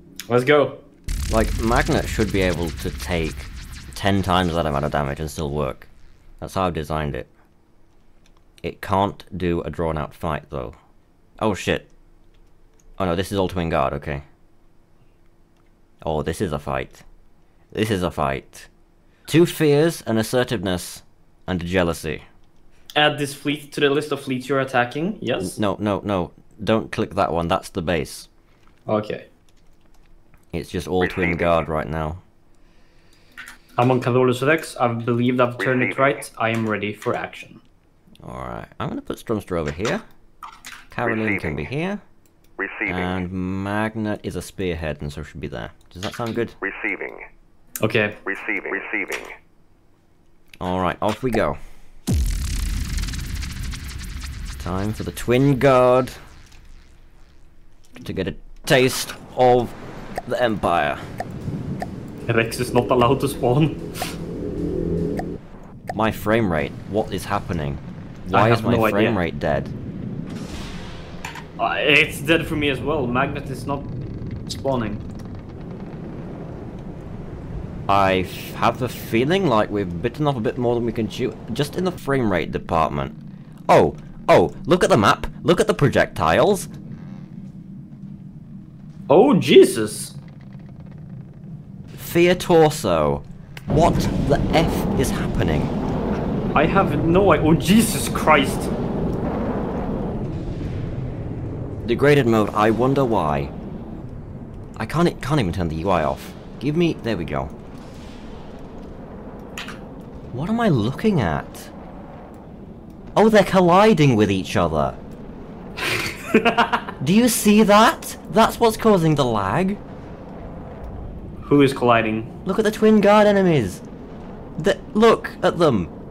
Let's go. Like, Magnet should be able to take 10 times that amount of damage and still work. That's how I've designed it. It can't do a drawn out fight though. Oh shit. Oh no, this is all twin guard, okay. Oh, this is a fight. This is a fight. Two fears, an assertiveness, and a jealousy. Add this fleet to the list of fleets you're attacking. Yes. No, no, no. Don't click that one. That's the base. Okay. It's just all twin guard right now. I'm on Carolus Rex. I believe I've turned it right. I am ready for action. Alright, I'm gonna put Strömstad over here. Karolin can be here. Receiving. And Magnet is a spearhead and so should be there. Does that sound good? Receiving. Okay. Receiving. Receiving. Alright, off we go. Time for the Twin Guard to get a taste of the Empire. Rex is not allowed to spawn. My frame rate, what is happening? Why is my no frame idea. rate dead? Uh, it's dead for me as well. Magnet is not spawning. I have a feeling like we've bitten off a bit more than we can chew, just in the frame rate department. Oh, oh, look at the map, look at the projectiles. Oh Jesus! Fear torso. What the F is happening? I have no idea. Oh Jesus Christ! Degraded mode, I wonder why. I can't, can't even turn the UI off. Give me, there we go. What am I looking at? Oh, they're colliding with each other. Do you see that? That's what's causing the lag. Who is colliding? Look at the twin guard enemies. The, look at them.